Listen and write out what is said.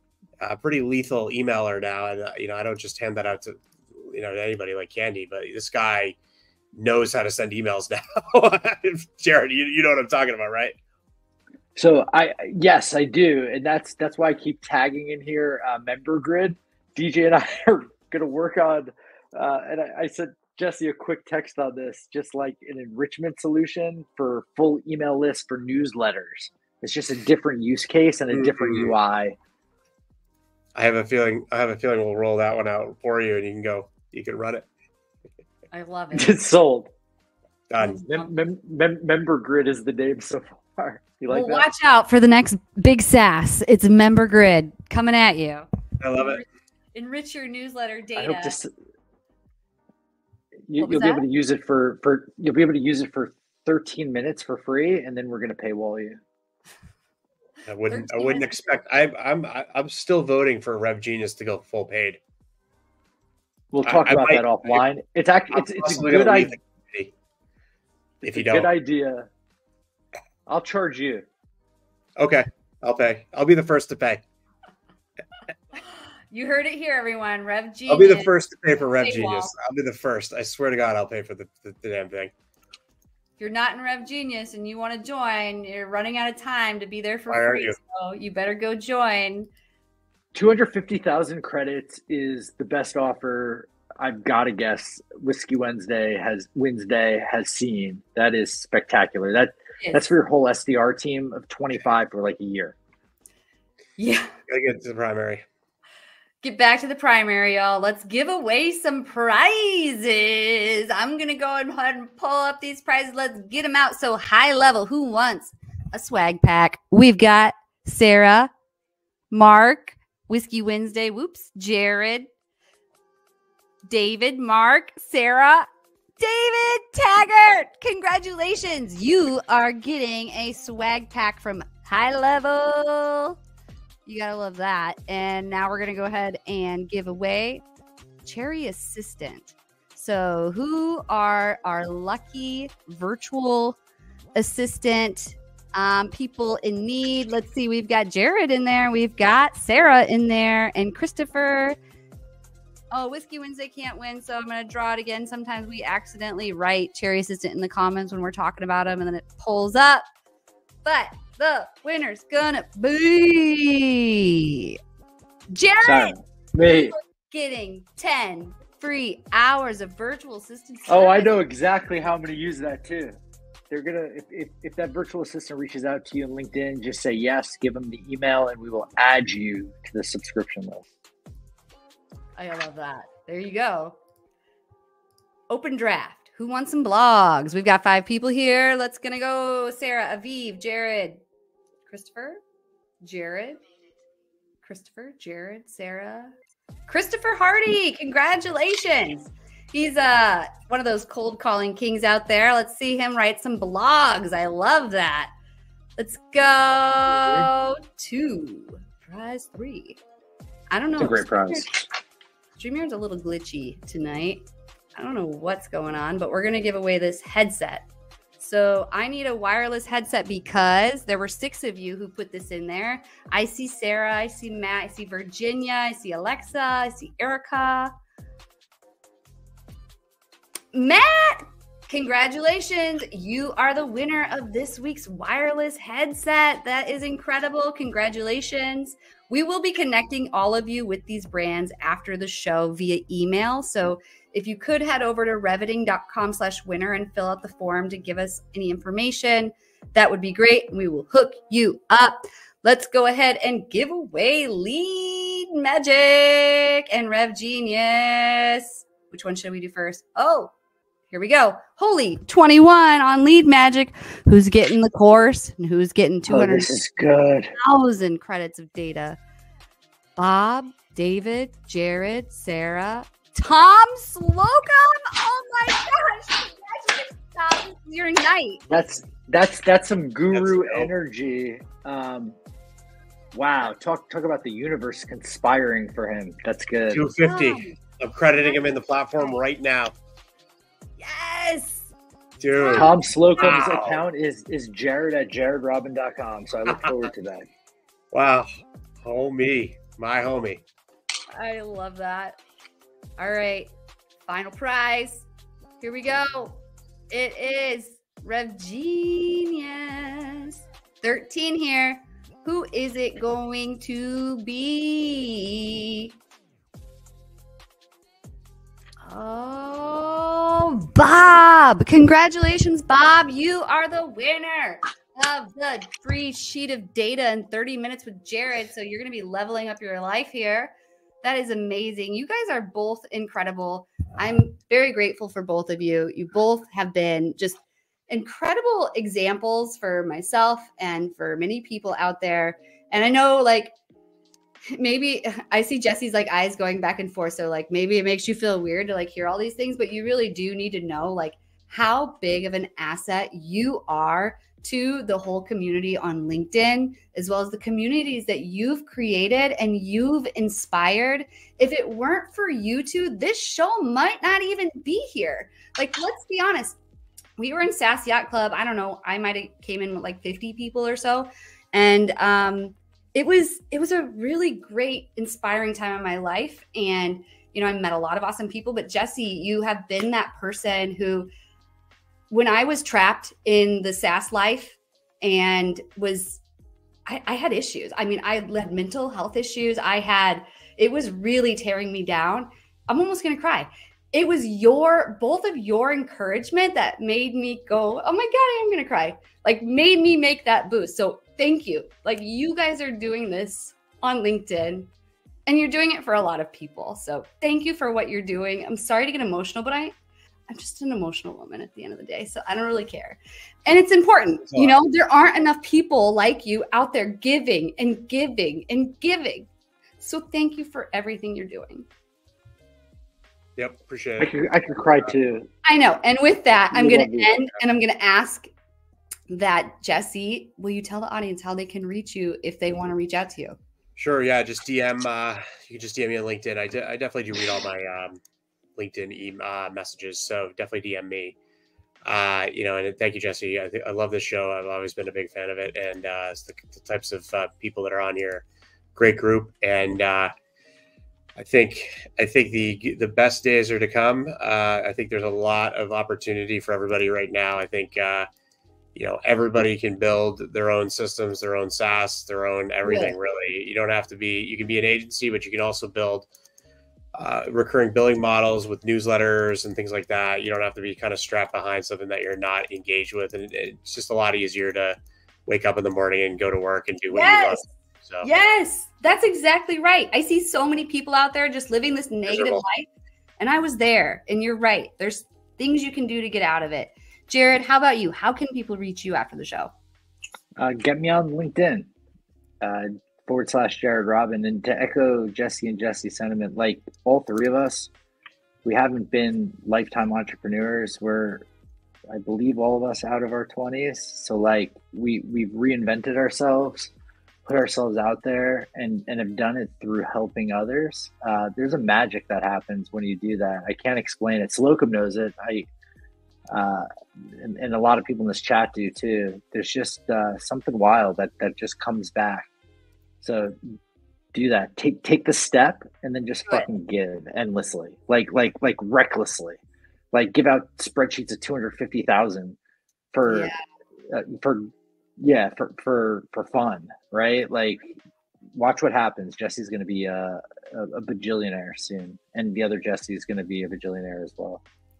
a pretty lethal emailer now and uh, you know i don't just hand that out to you know to anybody like candy but this guy knows how to send emails now jared you, you know what i'm talking about right So I yes, I do, and that's that's why I keep tagging in here uh, member grid. DJ and I are gonna work on, uh, and I, I sent Jesse a quick text on this, just like an enrichment solution for full email list for newsletters. It's just a different use case and a different Mhm. UI. i have a feeling i have a feeling we'll roll that one out for you and you can go you can run it I love it. It's sold. done Mem- mem- mem- member grid is the name so are. You like well, that? watch out for the next big SaaS. It's member grid coming at you. I love it. Enrich your newsletter data. I hope this. you, you'll be that? able to use it for for you'll be able to use it for 13 minutes for free, and then we're gonna paywall you. I wouldn't. I wouldn't expect. I, I'm. I, I'm still voting for Rev Genius to go full paid. We'll talk I about might- that offline. It's actually it's, it's a good idea. If you a don't, good idea. I'll charge you. okay, I'll pay. I'll be the first to pay. You heard it here, everyone. Rev Genius. I'll be the first to pay for Rev Paywall. Genius. I'll be the first. I swear to God, I'll pay for the, the, the damn thing. If you're not in Rev Genius and you want to join, you're running out of time to be there for Why aren't free. you? So you better go join. 250,000 credits is the best offer I've got to guess Whiskey WinsDay has Wednesday has seen. That is spectacular. That that's for your whole SDR team of 25 for like a year. yeah. Gotta get to the primary. Get back to the primary, y'all. Let's give away some prizes. I'm gonna go ahead and pull up these prizes. Let's get them out. So high level. Who wants a swag pack? We've got Sarah, Mark, Whiskey WinsDay. Whoops, Jared, David, Mark, Sarah, David Taggart. Congratulations. You are getting a swag pack from High Level. You gotta love that. And now we're gonna go ahead and give away Cherry Assistant. So, who are our lucky virtual assistant um, people in need? Let's see. We've got Jared in there. We've got Sarah in there, and Christopher. Oh, Whiskey WinsDay can't win, so I'm going to draw it again. Sometimes we accidentally write Cherry Assistant in the comments when we're talking about them, and then it pulls up. But the winner's gonna be Jared Sorry. Me. getting 10 free hours of virtual assistant. Oh, I know exactly how I'm going to use that too. They're gonna if, if if that virtual assistant reaches out to you on LinkedIn, just say yes, give them the email, and we will add you to the subscription list. I love that. There you go. Open draft. Who wants some blogs? We've got five people here. Let's gonna go. Sarah, Aviv, Jared, Christopher, Jared, Christopher, Jared, Sarah, Christopher Hardy. Congratulations. He's uh one of those cold calling kings out there. Let's see him write some blogs. I love that. Let's go to prize three. I don't know. It's a great prize. StreamYard's a little glitchy tonight. I don't know what's going on, but we're going to give away this headset. So I need a wireless headset because there were six of you who put this in there. I see Sarah, I see Matt, I see Virginia, I see Alexa, I see Erica. Matt, congratulations. You are the winner of this week's wireless headset. That is incredible. Congratulations. We will be connecting all of you with these brands after the show via email. So if you could head over to reveting.com slash winner and fill out the form to give us any information, that would be great. And we will hook you up. Let's go ahead and give away Lead Magic and Rev Genius. Which one should we do first? Oh, here we go. Holy 21 on Lead Magic. Who's getting the course and who's getting Oh, 200 this is good. thousand credits of data. Bob, David, Jared, Sarah, Tom Slocum. Oh my gosh! Tom. Your night. That's that's that's some guru dope. energy. Um, wow, talk talk about the universe conspiring for him. That's good. Two fifty. Tom, I'm crediting him in the platform right now, Yes. dude. Tom Slocum's Wow. account is is Jared at jaredrobin.com. So I look forward to that. Wow, homie, my homie. I love that. All right. Final prize. Here we go. It is Rev Genius. 13 here. Who is it going to be? Oh, Bob. Congratulations, Bob. You are the winner of the free sheet of data in 30 minutes with Jared. So you're going to be leveling up your life here. That is amazing. You guys are both incredible. I'm very grateful for both of you. You both have been just incredible examples for myself and for many people out there. And I know, like, maybe I see Jesse's like eyes going back and forth. So, like, maybe it makes you feel weird to like hear all these things, but you really do need to know, like, how big of an asset you are to the whole community on LinkedIn, as well as the communities that you've created and you've inspired. If it weren't for you two, this show might not even be here. Like, let's be honest. We were in SaaS Yacht Club. I don't know. I might have came in with like 50 people or so. And um, it was it was a really great, inspiring time in my life. And you know, I met a lot of awesome people. But Jesse, you have been that person who when I was trapped in the SaaS life and was, I, I, had issues. I mean, I had mental health issues. I had, it was really tearing me down. I'm almost to cry. It was your, both of your encouragement that made me go, oh my God, I am going to cry. Like, made me make that boost. So thank you. Like, you guys are doing this on LinkedIn and you're doing it for a lot of people. So thank you for what you're doing. I'm sorry to get emotional, but I, I'm just an emotional woman at the end of the day. So I don't really care. And it's important. You know, there aren't enough people like you out there giving and giving and giving. So thank you for everything you're doing. Yep, appreciate I it. could, I could cry too. I know. And with that, I'm going to end and I'm going to ask that Jesse, will you tell the audience how they can reach you if they want to reach out to you? Sure, yeah, just DM. Uh, you can just DM me on LinkedIn. I, de- I definitely do read all my um, LinkedIn e- uh, messages, so definitely DM me. Uh, you know, and thank you, Jesse. I, th- I love this show. I've always been a big fan of it, and uh, the, the types of uh, people that are on here, great group, and uh, I think I think the the best days are to come. Uh, I think there's a lot of opportunity for everybody right now. I think uh, you know everybody can build their own systems, their own SaaS, their own everything. Really, you don't have to be. You can be an agency, but you can also build uh, recurring billing models with newsletters and things like that. You don't have to be kind of strapped behind something that you're not engaged with, and it's just a lot easier to wake up in the morning and go to work and do what you love. So Yes, that's exactly right. I see so many people out there just living this negative Miserable. life. And I was there, and you're right. There's things you can do to get out of it. Jared, how about you? How can people reach you after the show? Uh, get me on LinkedIn, uh, forward slash Jared Robin. And to echo Jesse and Jesse's sentiment, like all three of us, we haven't been lifetime entrepreneurs. We're, I believe, all of us out of our 20s. So, like, we, we've reinvented ourselves, put ourselves out there, and, and have done it through helping others. Uh, there's a magic that happens when you do that. I can't explain it. Slocum knows it. I, uh, and, and a lot of people in this chat do too. There's just uh, something wild that that just comes back. So do that. Take take the step and then just Do it. fucking give endlessly, like like like recklessly, like give out spreadsheets of two hundred fifty thousand for Yeah. uh, for yeah for for for fun, right? Like watch what happens. Jesse's going to be a, a a bajillionaire soon, and the other Jesse is going to be a bajillionaire as well.